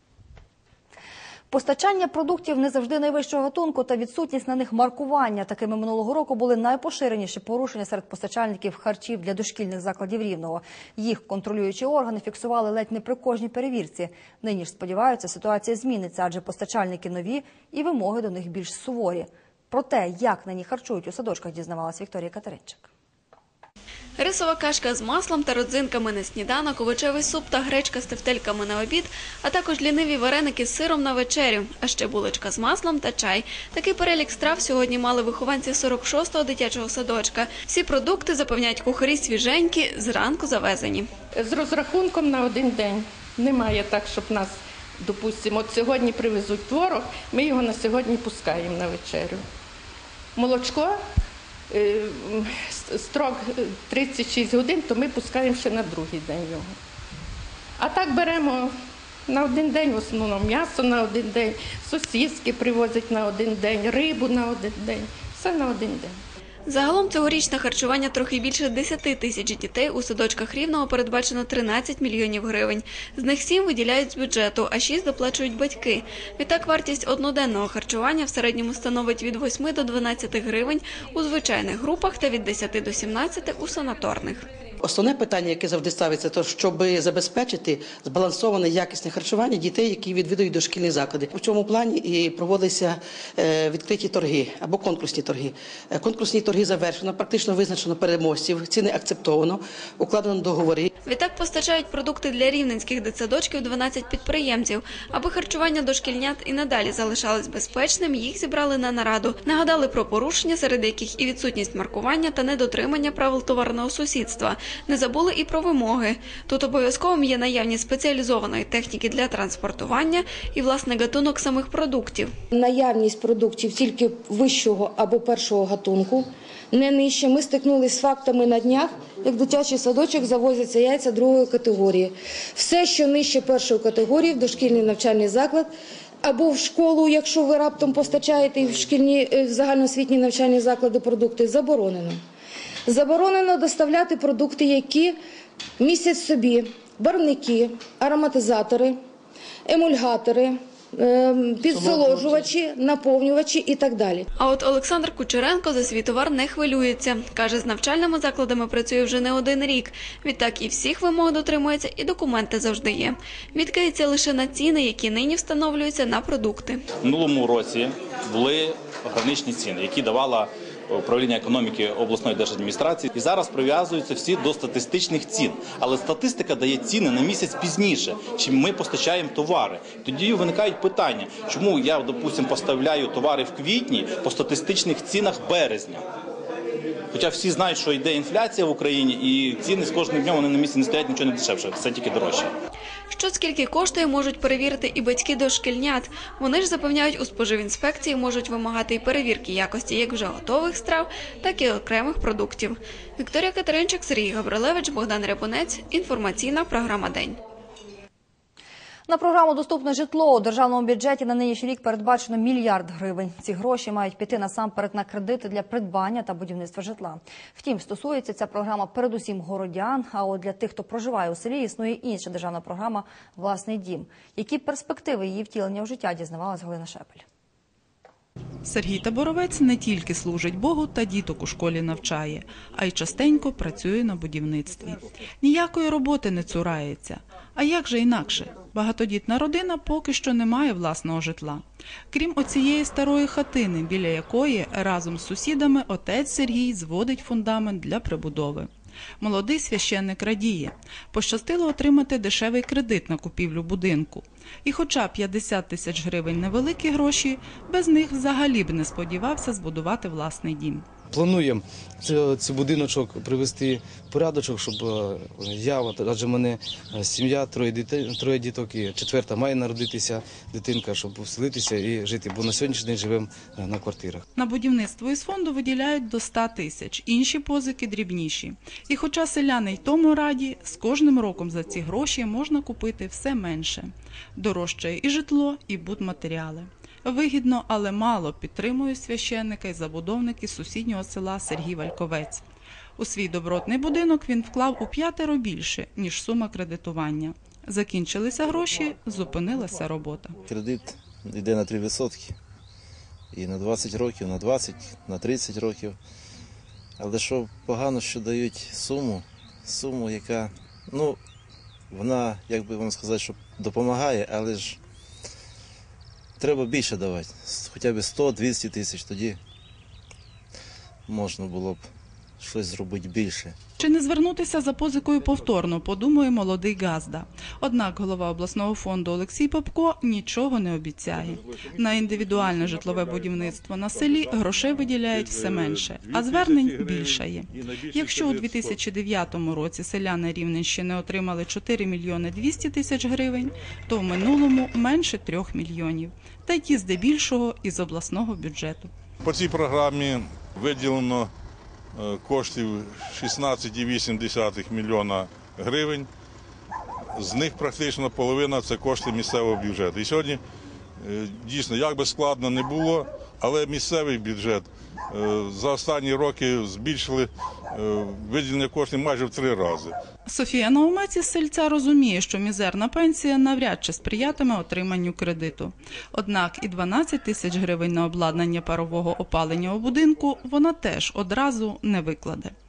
Постачання продуктів не завжди найвищого гатунку та відсутність на них маркування. Такими минулого року були найпоширеніші порушення серед постачальників харчів для дошкільних закладів рівного. Їх контролюючі органи фіксували ледь не при кожній перевірці. Нині ж сподіваються, ситуація зміниться, адже постачальники нові і вимоги до них більш суворі. Про те, як нині харчують у садочках, дізнавалась Вікторія Катеринчик. Рисова кашка з маслом та родзинками на сніданок, овочевий суп та гречка з тефтельками на обід, а також ліниві вареники з сиром на вечерю, а ще булочка з маслом та чай. Такий перелік страв сьогодні мали вихованці 46-го дитячого садочка. Всі продукти запевняють кухарі свіженькі, зранку завезені. з розрахунком на один день. Немає так, щоб нас, допустимо, от сьогодні привезуть творог, ми його на сьогодні пускаємо на вечерю. Молочко, строк е, 36 годин, то ми пускаємо ще на другий день його. А так беремо на один день, в основному м'ясо на один день, сосиски привозять на один день, рибу на один день. Все на один день. Загалом цьогоріч на харчування трохи більше 10 тисяч дітей у садочках Рівного передбачено 13 мільйонів гривень. З них 7 виділяють з бюджету, а 6 доплачують батьки. Відтак вартість одноденного харчування в середньому становить від 8 до 12 гривень у звичайних групах та від 10 до 17 у санаторних. Основне питання, яке завжди ставиться, то щоб забезпечити збалансоване якісне харчування дітей, які відвідують дошкільні заклади. У цьому плані і проводилися е, відкриті торги або конкурсні торги. Е, Конкурсні торги завершено, практично визначено переможців, ціни акцептовано, укладено договори. Відтак постачають продукти для рівненських дитсадочків 12 підприємців. Аби харчування дошкільнят і надалі залишалось безпечним, їх зібрали на нараду. Нагадали про порушення, серед яких і відсутність маркування та недотримання правил товарного сусідства. Не забули і про вимоги. Тут обов'язковим є наявність спеціалізованої техніки для транспортування і власне гатунок самих продуктів. наявність продуктів тільки вищого або першого гатунку, не нижче. Ми стикнулися з фактами на днях, як дитячий садочок завозяться яйця другої категорії. Все, що нижче першої категорії, в дошкільний навчальний заклад. Або в школу, якщо ви раптом постачаєте і в шкільні е, в загальноосвітні навчальні заклади продукти, заборонено. Заборонено доставляти продукти, які містять в собі барвники, ароматизатори, емульгатори, ем, підсоложувачі, наповнювачі і так далі. А от Олександр Кучеренко за свій товар не хвилюється. Каже, з навчальними закладами працює вже не один рік. Відтак і всіх вимог дотримується, і документи завжди є. Відкається лише на ціни, які нині встановлюються на продукти. В минулому році були граничні ціни, які давала управління економіки обласної держадміністрації, і зараз прив'язуються всі до статистичних цін. Але статистика дає ціни на місяць пізніше, чим ми постачаємо товари. Тоді виникають питання, чому я, допустимо, поставляю товари в квітні по статистичних цінах березня. Хоча всі знають, що йде інфляція в Україні, і ціни з кожним днем вони на місці не стоять нічого не дешевше, все тільки дорожче. Що скільки коштує, можуть перевірити і батьки дошкільнят. Вони ж запевняють, у споживінспекції можуть вимагати і перевірки якості як вже готових страв, так і окремих продуктів. Вікторія Катеринчик, Сергій Гаврилевич, Богдан Рябунець. Інформаційна програма День. На програму Доступне житло у державному бюджеті на нинішній рік передбачено мільярд гривень. Ці гроші мають піти насамперед на кредити для придбання та будівництва житла. Втім, стосується ця програма передусім городян. А от для тих, хто проживає у селі, існує інша державна програма Власний дім. Які перспективи її втілення в життя дізнавалась Галина Шепель. Сергій Таборовець не тільки служить Богу та діток у школі навчає, а й частенько працює на будівництві. Ніякої роботи не цурається. А як же інакше? Багатодітна родина поки що не має власного житла. Крім оцієї старої хатини, біля якої разом з сусідами отець Сергій зводить фундамент для прибудови. Молодий священник радіє. Пощастило отримати дешевий кредит на купівлю будинку. І хоча 50 тисяч гривень невеликі гроші, без них взагалі б не сподівався збудувати власний дім. Плануємо цей, будиночок привести в порядочок, щоб е, я, адже в мене е, сім'я, троє дітей, троє діток, і четверта має народитися дитинка, щоб вселитися і жити. Бо на сьогоднішній день живемо е, на квартирах. На будівництво із фонду виділяють до 100 тисяч, інші позики дрібніші. І хоча селяни й тому раді, з кожним роком за ці гроші можна купити все менше. Дорожчає і житло, і будматеріали. Вигідно, але мало підтримують священника і забудовники сусіднього села Сергій Вальковець. У свій добротний будинок він вклав у п'ятеро більше, ніж сума кредитування. Закінчилися гроші, зупинилася робота. Кредит йде на 3%. І на 20 років, на 20, на 30 років. Але що погано, що дають суму, суму, яка, ну, вона, як би вам сказати, що допомагає, але ж треба більше давати. Хоча б 100-200 тисяч, тоді можна було б щось зробити більше. Чи не звернутися за позикою повторно, подумує молодий Газда. Однак голова обласного фонду Олексій Попко нічого не обіцяє. На індивідуальне житлове будівництво на селі грошей виділяють все менше, а звернень більшає. Якщо у 2009 році селяни Рівненщини отримали 4 мільйони 200 тисяч гривень, то в минулому менше 3 мільйонів. Та й ті здебільшого із обласного бюджету. По цій програмі виділено коштів 16,8 мільйона гривень. З них практично половина це кошти місцевого бюджету. І сьогодні е, дійсно, як би складно не було, але місцевий бюджет е, за останні роки збільшили е, виділення коштів майже в три рази. Софія Наумець із сельця розуміє, що мізерна пенсія навряд чи сприятиме отриманню кредиту. Однак і 12 тисяч гривень на обладнання парового опалення у будинку вона теж одразу не викладе.